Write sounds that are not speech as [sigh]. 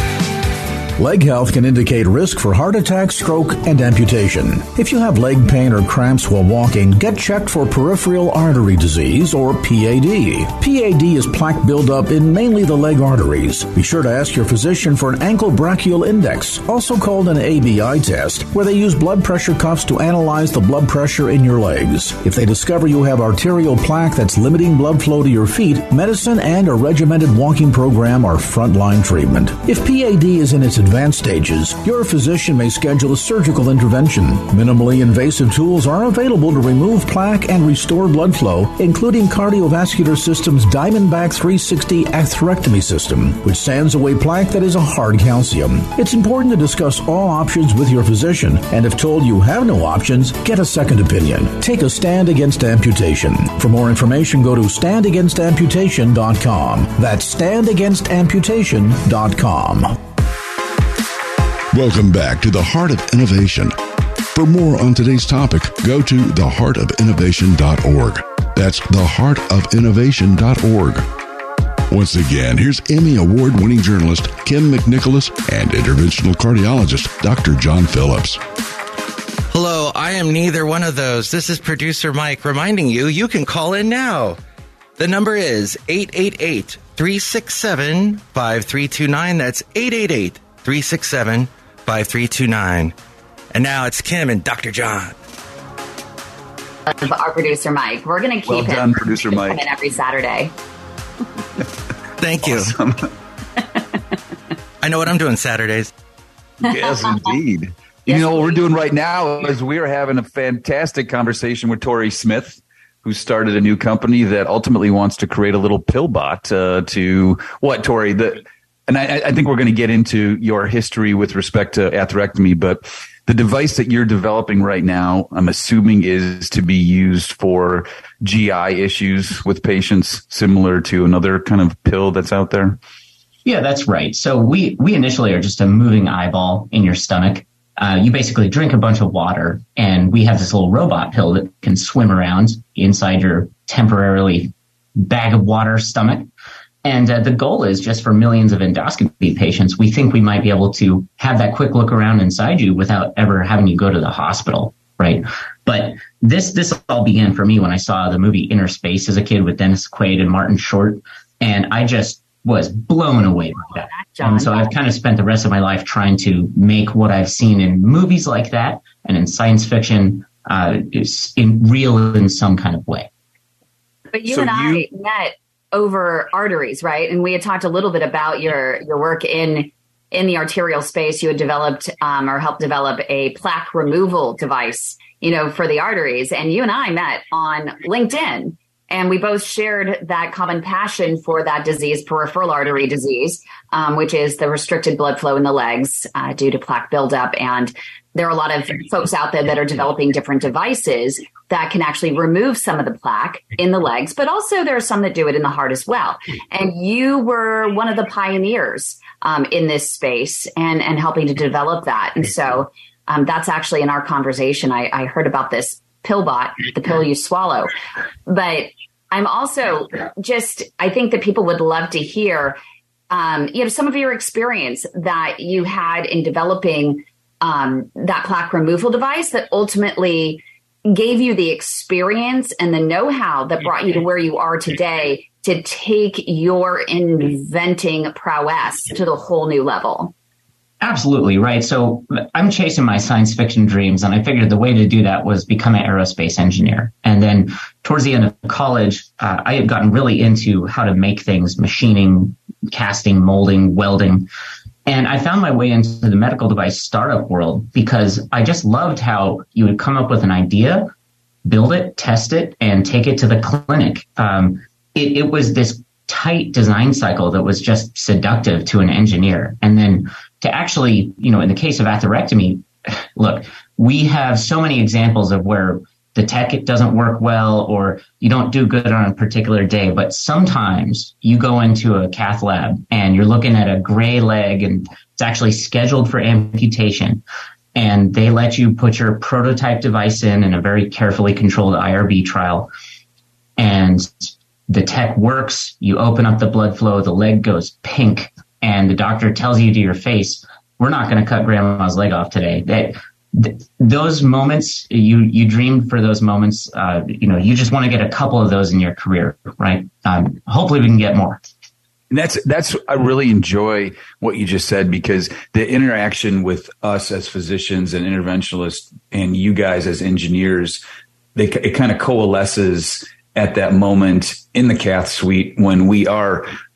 Leg health can indicate risk for heart attack, stroke, and amputation. If you have leg pain or cramps while walking, get checked for peripheral artery disease or PAD. PAD is plaque buildup in mainly the leg arteries. Be sure to ask your physician for an ankle brachial index, also called an ABI test, where they use blood pressure cuffs to analyze the blood pressure in your legs. If they discover you have arterial plaque that's limiting blood flow to your feet, medicine and a regimented walking program are frontline treatment. If PAD is in its advanced stages, your physician may schedule a surgical intervention. Minimally invasive tools are available to remove plaque and restore blood flow, including Cardiovascular System's Diamondback 360 atherectomy system, which sands away plaque that is a hard calcium. It's important to discuss all options with your physician, and if told you have no options, get a second opinion. Take a stand against amputation. For more information, go to standagainstamputation.com. That's standagainstamputation.com. Welcome back to the Heart of Innovation. For more on today's topic, go to theheartofinnovation.org. That's theheartofinnovation.org. Once again, here's Emmy Award winning journalist Kym McNicholas and interventional cardiologist Dr. John Phillips. Hello, I am neither one of those. This is producer Mike reminding you you can call in now. The number is 888 367 5329. That's 888 367 5329. And now it's Kym and Dr. John. Our producer Mike. We're going to keep well done, him producer Mike. coming every Saturday. Thank you. I know what I'm doing Saturdays. yes, [laughs] indeed. You know what we're doing right now is we are having a fantastic conversation with Torrey Smith, who started a new company that ultimately wants to create a little pill bot uh, to what Torrey the. And I, I think we're going to get into your history with respect to atherectomy, but the device that you're developing right now, I'm assuming is to be used for GI issues with patients, similar to another kind of pill that's out there. Yeah, that's right. So we we initially are just a moving eyeball in your stomach. Uh, you basically drink a bunch of water, and we have this little robot pill that can swim around inside your temporarily bag of water stomach. And uh, the goal is just for millions of endoscopy patients, we think we might be able to have that quick look around inside you without ever having you go to the hospital, right? But this this all began for me when I saw the movie Inner Space as a kid with Dennis Quaid and Martin Short, and I just was blown away by that. And so I've kind of spent the rest of my life trying to make what I've seen in movies like that and in science fiction uh, is in real in some kind of way. But you So and I you- met over arteries, right? And we had talked a little bit about your your work in in the arterial space. You had developed um, or helped develop a plaque removal device, you know, for the arteries. And you and I met on LinkedIn, and we both shared that common passion for that disease, peripheral artery disease, um, which is the restricted blood flow in the legs uh, due to plaque buildup. And there are a lot of folks out there that are developing different devices that can actually remove some of the plaque in the legs, but also there are some that do it in the heart as well. And you were one of the pioneers um, in this space and and helping to develop that. And so um, that's actually in our conversation. I, I heard about this pill bot, the pill you swallow, but I'm also just I think that people would love to hear um, you know some of your experience that you had in developing um, that plaque removal device that ultimately gave you the experience and the know-how that brought you to where you are today to take your inventing prowess to the whole new level. Absolutely right. So I'm chasing my science fiction dreams, and I figured the way to do that was become an aerospace engineer. And then towards the end of college, uh, I had gotten really into how to make things, machining, casting, molding, welding. And I found my way into the medical device startup world because I just loved how you would come up with an idea, build it, test it, and take it to the clinic. Um, it, it was this tight design cycle that was just seductive to an engineer. And then to actually, you know, in the case of atherectomy, [sighs] look, we have so many examples of where the tech it doesn't work well or you don't do good on a particular day. But sometimes you go into a cath lab and you're looking at a gray leg and it's actually scheduled for amputation. And they let you put your prototype device in in a very carefully controlled IRB trial. And the tech works. You open up the blood flow. The leg goes pink. And the doctor tells you to your face we're not going to cut grandma's leg off today. That th- those moments you you dreamed for those moments. Uh, you know, you just want to get a couple of those in your career, right? Um, hopefully, we can get more. And that's that's I really enjoy what you just said because the interaction with us as physicians and interventionalists and you guys as engineers, they it kind of coalesces at that moment in the cath suite when we are